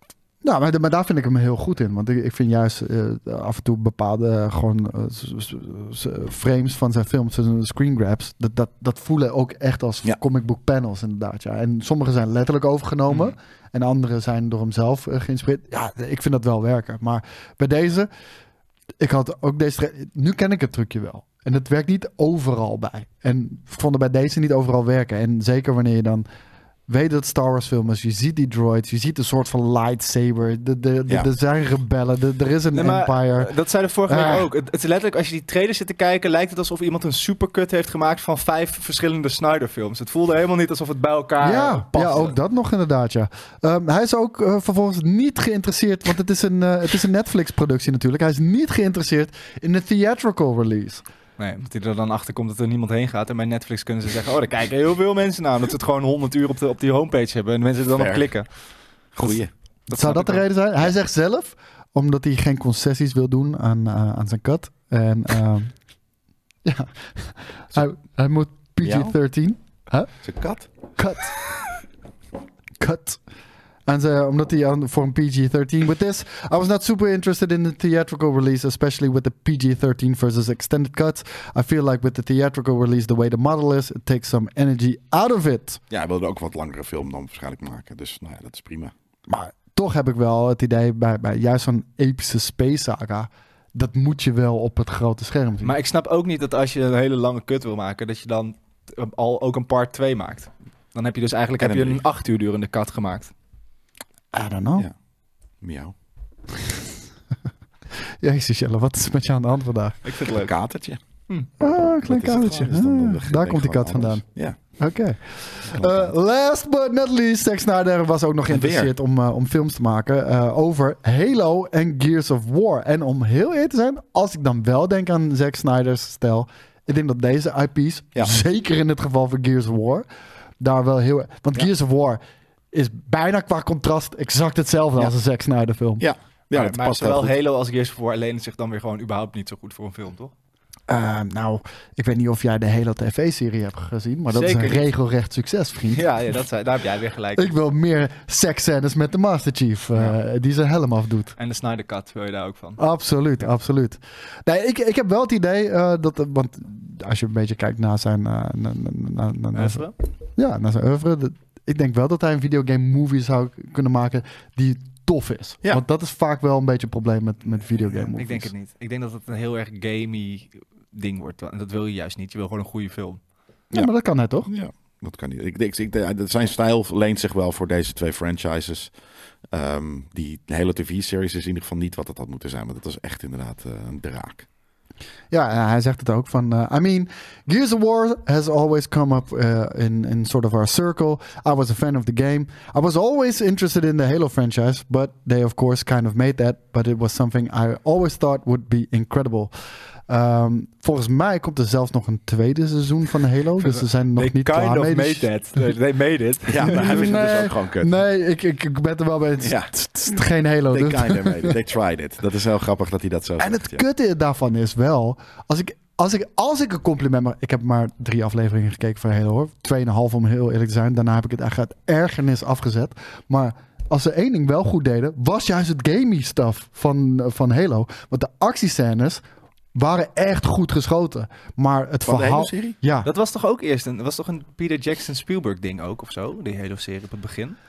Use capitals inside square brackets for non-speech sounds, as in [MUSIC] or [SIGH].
Nou, maar, maar daar vind ik hem heel goed in. Want ik, ik vind juist eh, af en toe bepaalde eh, gewoon, eh, s- s- s- eh, frames van zijn films, zijn screen grabs, dat, dat, dat voelen ook echt als Ja. comic book panels inderdaad. Ja. En sommige zijn letterlijk overgenomen en andere zijn door hemzelf eh, geïnspireerd. Ja, ik vind dat wel werken. Maar bij deze, ik had ook deze, tra- nu ken ik het trucje wel. En het werkt niet overal bij. En ik vond het bij deze niet overal werken. En zeker wanneer je dan weet dat het Star Wars film is. Je ziet die droids, je ziet een soort van lightsaber. De, de, de, Ja. Er zijn rebellen, de- er is een Nee, maar, empire. eh, Dat zei de vorige week Ah. ook. Het, het is letterlijk, als je die trailers zit te kijken, lijkt het alsof iemand een supercut heeft gemaakt van vijf verschillende Snyder-films. Het voelde helemaal niet alsof het bij elkaar eh, Ja, paste. ja, ook dat nog inderdaad, ja. Ehm, hij is ook eh, vervolgens niet geïnteresseerd, want het is een, eh, het is een Netflix-productie natuurlijk. Hij is niet geïnteresseerd in de theatrical release. Nee, omdat hij er dan achter komt dat er niemand heen gaat. En bij Netflix kunnen ze [LAUGHS] zeggen, oh, daar kijken heel veel mensen naar. Omdat ze het gewoon 100 uur op, de, op die homepage hebben en mensen er dan op Fair. klikken. Goeie. Zou snap dat de ik wel. reden zijn? Hij zegt zelf, omdat hij geen concessies wil doen aan, eh, aan zijn kat. En ehm, ja, hij, hij moet PG-13. [LAUGHS] Zijn kat. Cut. Cut. En ze, omdat hij aan- voor een PG-13 with this. I was not super interested in the theatrical release, especially with the PG-13 versus extended cuts. I feel like with the theatrical release, the way the model is, it takes some energy out of it. Ja, hij wilde ook een wat langere film dan waarschijnlijk maken. Dus nou ja, dat is prima. Maar toch heb ik wel het idee bij, bij juist zo'n epische space saga, dat moet je wel op het grote scherm zien. Maar ik snap ook niet dat als je een hele lange kut wil maken, dat je dan eh, al ook een part 2 maakt. Dan heb je dus eigenlijk En heb een je een brief. 8 uur durende kat gemaakt. I don't know. Ja. Miauw. Jezus Jelle, wat is met je aan de hand vandaag? Ik vind het Een leuk. katertje. Ah, Dat klein is het kabeltje. gewoon. Dus dan- dan- dan- daar dan- komt die gewoon kat anders. vandaan. Ja. Oké. Eh, last but not least, Zack Snyder was ook nog geïnteresseerd om, eh, om films te maken eh, over Halo en Gears of War. En om heel eerlijk te zijn, als ik dan wel denk aan Zack Snyder's stijl, ik denk dat deze IP's, Ja. zeker in het geval van Gears of War, daar wel heel... Want Gears of War is bijna qua contrast exact hetzelfde Ja. als een Zack Snyder film. Ja. Ja, maar, dat maar past wel zowel goed. Halo als Gears of War lenen zich dan weer gewoon überhaupt niet zo goed voor een film, toch? Eh, nou, ik weet niet of jij de Halo TV-serie hebt gezien, maar dat Zeker is een niet. regelrecht [LAUGHS] succes, vriend. [LAUGHS] Ja, ja dat, zei- daar heb jij weer gelijk. Ik wil meer seksscènes met de Master Chief, eh, die zijn helm afdoet. En de Snyder Cut wil je daar ook van. Absoluut, absoluut. Nee, ik, ik heb wel het idee eh, dat, want als je een beetje kijkt naar zijn, eh, na- na- na- na- na- Even. ja, naar zijn oeuvre, dat- ik denk wel dat hij een videogame movie zou kunnen maken die tof is. Ja. Want dat is vaak wel een beetje een probleem met, met videogame movies. Ik denk het niet. Ik denk dat het een heel erg gamey ding wordt. En dat wil je juist niet. Je wil gewoon een goede film. Ja, maar dat kan hij toch? Ja, dat kan niet. Ik, ik, ik, dat zijn stijl leent zich wel voor deze twee franchises. Ehm, die hele tv-series is in ieder geval niet wat het had moeten zijn. Want dat was echt inderdaad eh, een draak. Ja, en hij zegt het ook van, eh, I mean, Gears of War has always come up eh, in, in sort of our circle. I was a fan of the game. I was always interested in the Halo franchise, but they of course kind of made that. But it was something I always thought would be incredible. Ehm, volgens mij komt er zelfs nog een tweede seizoen van Halo, [LAUGHS] dus ze zijn nog niet klaar mee. Dus- that. They, they made it. Ja, maar hij vindt het dus Nee, ook gewoon kut. Nee, ik, ik, ik ben er wel bij. Het is- Ja. het is- het is geen Halo. They dus- kinda made it. They tried it. Dat is heel grappig dat hij dat zo En zegt, het ja. kutte daarvan is wel, als ik, als ik, als ik een compliment mag... Ik heb maar drie afleveringen gekeken van Halo hoor. Tweeënhalf om heel eerlijk te zijn. Daarna heb ik het eigenlijk uit ergernis afgezet. Maar als ze één ding wel goed deden, was juist het gamey stuff van, van Halo. Want de actiescènes waren echt goed geschoten. Maar het Van de verhaal... hele serie? Ja, Dat was toch ook eerst een, dat was toch een Peter Jackson Spielberg ding ook of zo? Die hele serie op het begin.